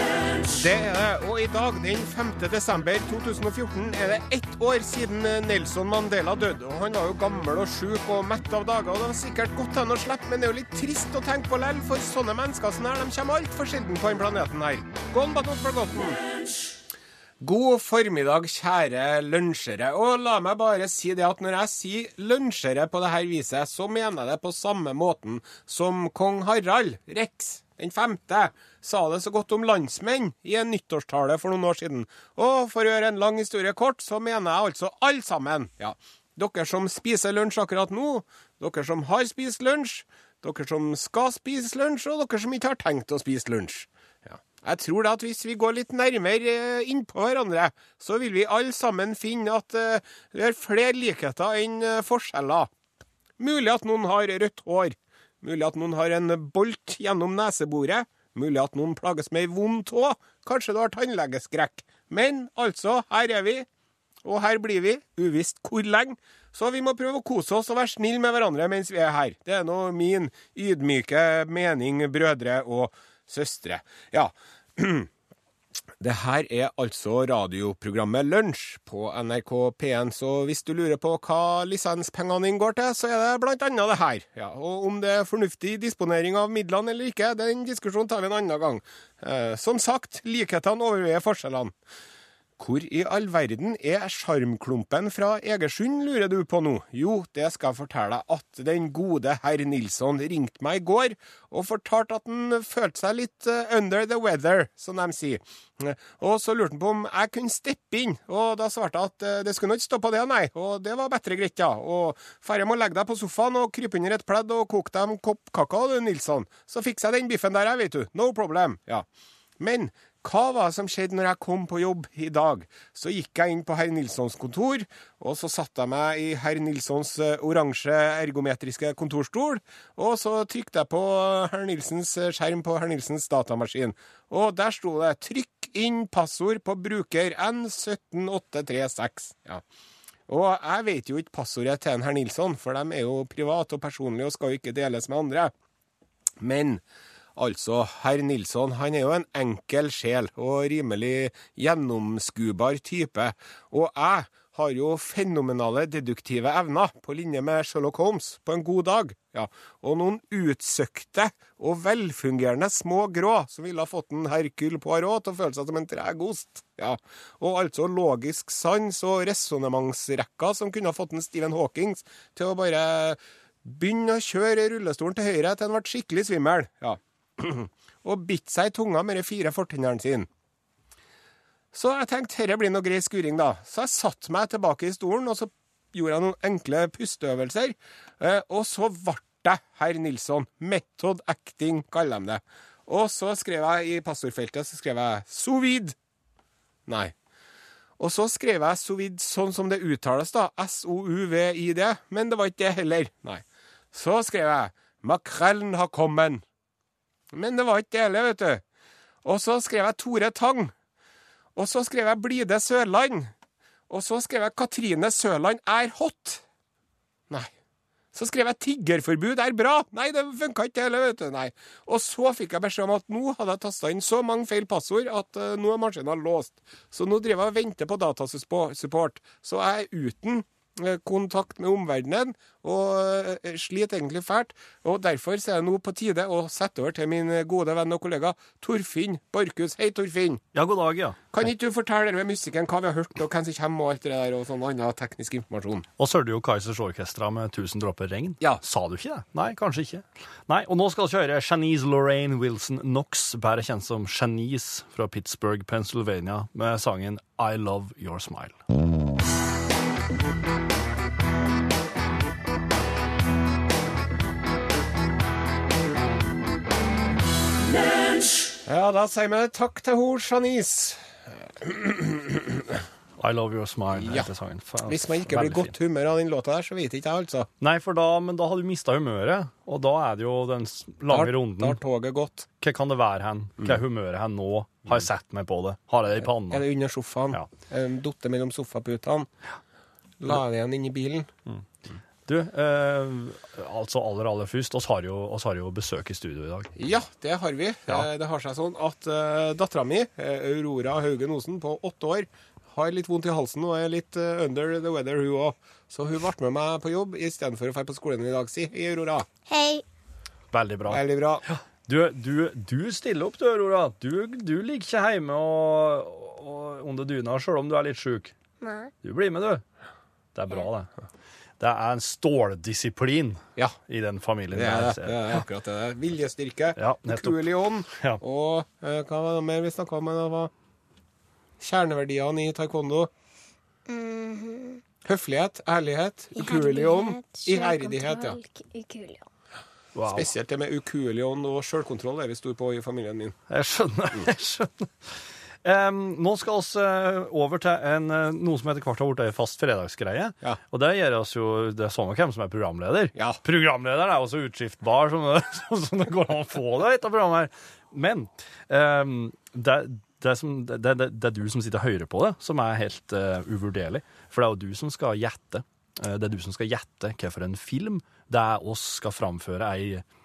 Det er det. Og i dag, den 5. desember 2014, er det ett år siden eh, Nelson Mandela døde. Og han var jo gammel og sjuk og mett av dager, og det var sikkert godt han å slippe, men det er jo litt trist å tenke på lell, for sånne mennesker som her, de kommer altfor sjelden på denne planeten her. Gone but not forgotten. God formiddag, kjære lunsjere. Og la meg bare si det at når jeg sier lunsjere på det her viset, så mener jeg det på samme måten som kong Harald, Rex den femte, sa det så godt om landsmenn i en nyttårstale for noen år siden. Og for å gjøre en lang historie kort, så mener jeg altså alle sammen. Ja, dere som spiser lunsj akkurat nå, dere som har spist lunsj, dere som skal spise lunsj, og dere som ikke har tenkt å spise lunsj. Ja. Jeg tror da at hvis vi går litt nærmere eh, innpå hverandre, så vil vi alle sammen finne at eh, det er flere likheter enn eh, forskjeller. Mulig at noen har rødt hår. Mulig at noen har en bolt gjennom neseboret. Mulig at noen plages med ei vond tå. Kanskje du har tannlegeskrekk. Men altså, her er vi. Og her blir vi, uvisst hvor lenge. Så vi må prøve å kose oss og være snille med hverandre mens vi er her. Det er nå min ydmyke mening, brødre og søstre. Ja. Det her er altså radioprogrammet Lunsj på NRK P1, så hvis du lurer på hva lisenspengene dine går til, så er det blant annet det her. Ja, og om det er fornuftig disponering av midlene eller ikke, den diskusjonen tar vi en annen gang. Eh, som sagt, likhetene overveier forskjellene. Hvor i all verden er sjarmklumpen fra Egersund, lurer du på nå? Jo, det skal jeg fortelle deg at den gode herr Nilsson ringte meg i går og fortalte at han følte seg litt eh, under the weather, som de sier. Eh, Og så lurte han på om jeg kunne steppe inn, og da svarte jeg at eh, det skulle nå ikke stå på det, nei, og det var bedre greit, ja. Og færre må legge deg på sofaen og krype under et pledd og koke deg en kopp kakao, du, Nilsson. Så fikser jeg den biffen der, jeg, vet du. No problem. Ja. Men hva var det som skjedde når jeg kom på jobb i dag? Så gikk jeg inn på herr Nilssons kontor, og så satte jeg meg i herr Nilssons eh, oransje ergometriske kontorstol, og så trykte jeg på herr Nilsens eh, skjerm på herr Nilsens datamaskin, og der sto det 'trykk inn passord på bruker N17836'. Ja. Og jeg vet jo ikke passordet til en herr Nilsson, for de er jo private og personlige og skal jo ikke deles med andre. Men altså, herr Nilsson han er jo en enkel sjel og rimelig gjennomskubar type. Og jeg har jo fenomenale deduktive evner, på linje med Sherlock Holmes, på en god dag. Ja, Og noen utsøkte og velfungerende små grå som ville ha fått en Hercule Poirot til å føle seg som en treg ost. Ja, Og altså logisk sans og resonnementsrekka som kunne ha fått en Stephen Hawkings til å bare Begynn å kjøre rullestolen til høyre til han ble skikkelig svimmel. Ja. og bitt seg i tunga med de fire fortennene sine. Så jeg tenkte herre blir noe grei skuring, da. Så jeg satte meg tilbake i stolen, og så gjorde jeg noen enkle pusteøvelser. Eh, og så ble det herr Nilsson. Method acting, kaller de det. Og så skrev jeg i passordfeltet så skrev jeg sous vide. Nei. Og så skrev jeg sovid sånn som det uttales, da. S-O-U-V-I-D. Men det var ikke det heller. Nei. Så skrev jeg 'Makrellen har kommet'. Men det var ikke det heller, vet du. Og så skrev jeg Tore Tang. Og så skrev jeg Blide Sørland. Og så skrev jeg Katrine Sørland er hot. Nei. Så skrev jeg 'Tiggerforbud er bra'. Nei, det funka ikke heller, vet du. Nei. Og så fikk jeg beskjed om at nå hadde jeg tasta inn så mange feil passord at eh, nå er maskinen låst. Så nå driver jeg og venter på datasupport. Så jeg er uten eh, kontakt med omverdenen og eh, sliter egentlig fælt. Og derfor så er det nå på tide å sette over til min gode venn og kollega Torfinn Borchhus. Hei, Torfinn. Ja, god dag, ja. Kan ikke du fortelle med musikken hva vi har hørt, og hvem som kommer, og alt det der, og sånn annen teknisk informasjon? Og så hørte du jo Kaizers Orkestra med 1000 dråper regn. Ja. Sa du ikke det? Nei, kanskje ikke. Nei, Og nå skal vi høre Shanice Lorraine Wilson Knox, bedre kjent som Shanice fra Pittsburgh, Pennsylvania, med sangen I Love Your Smile. Ja, da sier vi takk til hun, Janice. I Love Your Smile Ja. heter sangen. Faen, Hvis man ikke blir veldig i godt humør av den låta der, så vet ikke jeg, altså. Nei, for da, men da har du mista humøret, og da er det jo den s- Da lange har- Da har runden. toget gått. Hva kan det være hen? Hva er humøret hen nå? Har jeg sett meg på det? Har jeg det i Mm. panna? Er det under sofaen? Ja. Ja. Dotte mellom sofaputene? La det igjen inn i bilen? Du, eh, altså aller, aller først, oss har, jo, oss har jo besøk i studio i dag. Ja, det har vi. Eh, Det har seg sånn at uh, dattera mi, eh, Aurora Haugen Osen, på åtte år, har litt vondt i halsen og er litt eh, under the weather, hun òg. Så hun ble med meg på jobb istedenfor å dra på skolen i dag, si. Hei, Aurora. Hei. Veldig bra. Veldig bra. Du, du, du stiller opp, du, Aurora. Du, du ligger ikke hjemme og, og under dyna sjøl om du er litt sjuk. Nei. Du blir med, du. Det er bra, det. Det er en ståldisiplin Ja. i den familien. Det er, der, det. ser jeg. det er akkurat det. der. Viljestyrke, Ja, nettopp. ukuelig ånd Ja. og eh, hva var det mer vi snakka om? Det var kjerneverdiene i taekwondo. Høflighet, ærlighet, ukuelig ånd, iherdighet. ja. Ukuelig ånd. Wow. Spesielt det med ukuelig ånd og sjølkontroll er vi stor på i familien min. Jeg skjønner. jeg skjønner. Em, nå skal vi eh, over til en, eh, noe som etter hvert har blitt ei fast fredagsgreie. Ja. Og det gjør oss jo Det er samme hvem som er programleder. Ja. Programlederen er også utskiftbar, som, sånn som det går an å få det etter programmet her. Men em, det, det, som, det, det, det er du som sitter og hører på det, som er helt eh, uvurderlig. For det er jo du som skal gjette. Eh, Det er du som skal gjette hva for en film det er oss skal framføre ei